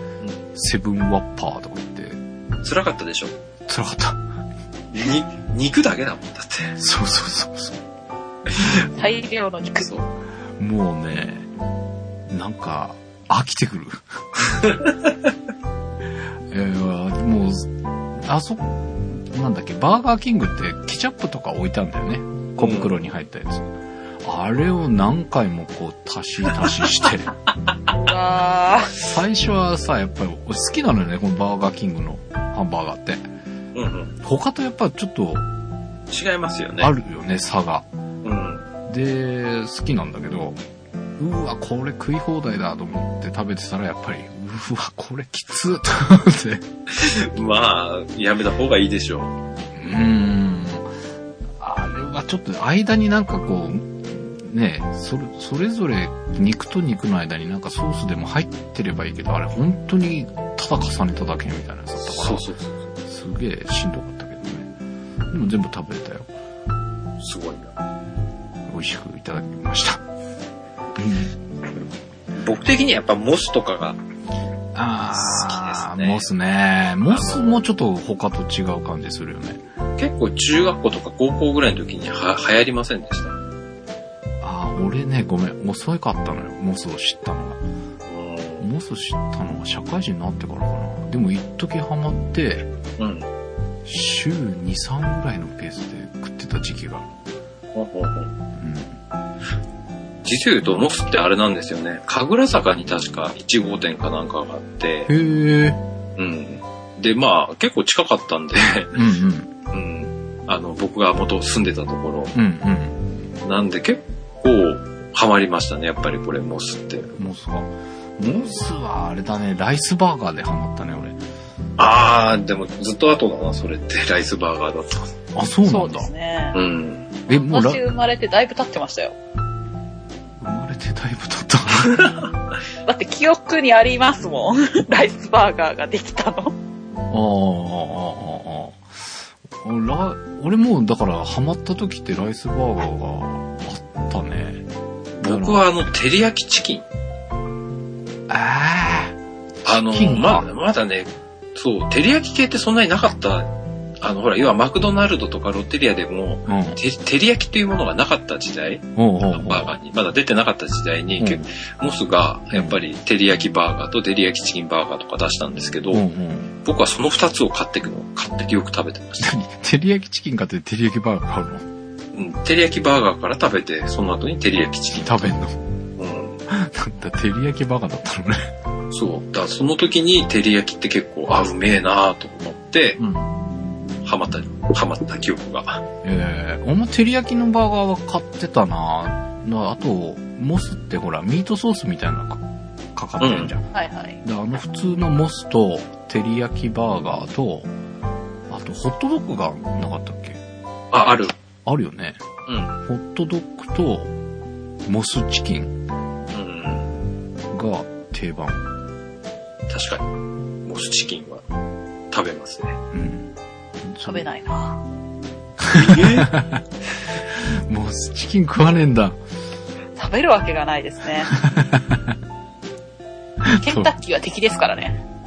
セブンワッパーとか言って、辛かったでしょ辛かった。に、肉だけだもん、だって。そうそうそうそう。大量の肉。そう。もうね、なんか、飽きてくる。 えー、もう、あそ、なんだっけ、バーガーキングってケチャップとか置いたんだよね。小袋に入ったやつ。あれを何回もこう、足し足しして。ああ、最初はさ、やっぱり俺好きなのよね、このバーガーキングのハンバーガーって。うんうん。他とやっぱちょっと違いますよね。あるよね、差が。うん。で好きなんだけどうわこれ食い放題だと思って食べてたらやっぱりうわこれきつっと思ってまあ、やめた方がいいでしょう。うーんあれはちょっと間になんかこうねそれそれぞれ肉と肉の間になんかソースでも入ってればいいけどあれ本当にただ重ねただけみたいなやつだったからそうそう。すげえしんどかったけどねでも全部食べれたよすごいな。美味しくいただきました、僕的にはやっぱモスとかが、ああ、好きですねモスね。モスもちょっと他と違う感じするよね。結構中学校とか高校ぐらいの時には流行りませんでした。俺ね、ごめん、遅かったのよ、モスを知ったのが。うモス知ったのが社会人になってからかな。でも、一時ハマって、ん。うん。週2、3ぐらいのペースで食ってた時期があほうほうほうる。うん。実を言うと、モスってあれなんですよね。神楽坂に確か1号店かなんかがあって、へえ。うん。で、まあ、結構近かったんで、 うんうん。うん。あの、僕が元住んでたとこうんろ。なんで結構、ハマりましたね、やっぱりこれ、モスって。うん。モスは。モスはあれだね、ライスバーガーでハマったね、俺。あー、でもずっと後だな、それって。 ライスバーガーだった。あ、そうなそうんでだ。すね。うん。え、もうラ、私生生まれてだいぶ経ってましたよ。まれてだいぶ経った。だって記憶にありますもん。 ライスバーガーができたの。ああ、ああ、ああ、ああ。ラ俺もうだからハマった時ってライスバーガーがあったね。僕はあの、照り焼きチキン。ああのチキ、ンまか、まだね、そう、照り焼き系ってそんなになかった。あの、ほら、要はマクドナルドとかロッテリアでも、あ、うん。て照り焼きというものがなかった時代、おうおうおバーガーに、まだ出てなかった時代に、う結構モスが、やっぱり、照り焼きバーガーと照り焼きチキンバーガーとか出したんですけど、うんうん。僕はその二つを買ってくの、買ってよく食べてました。何照り焼きチキン買って照り焼きバーガー買うのうん、照り焼きバーガーから食べて、その後に照り焼きチキン。食べんのう なんだ、照り焼きバーガーだったのね。ん。そう。だからその時に照り焼きって結構、あ、うめえなぁと思って、うん。ハマった、ハマった記憶が。ええ俺も照り焼きのバーガーは買ってたななあと、モスってほら、ミートソースみたいなのかかかってんじゃん。はいはい。で、あの普通のモスと、照り焼きバーガーと、あとホットドッグがなかったっけあ、ある。あるよね。うん。ホットドッグと、モスチキうンん。が定番。確かに。モスチキンは食べますね。うん。食べないな。モスチキン食わねえんだ。食べるわけがないですね。ケンタッキーは敵ですからね。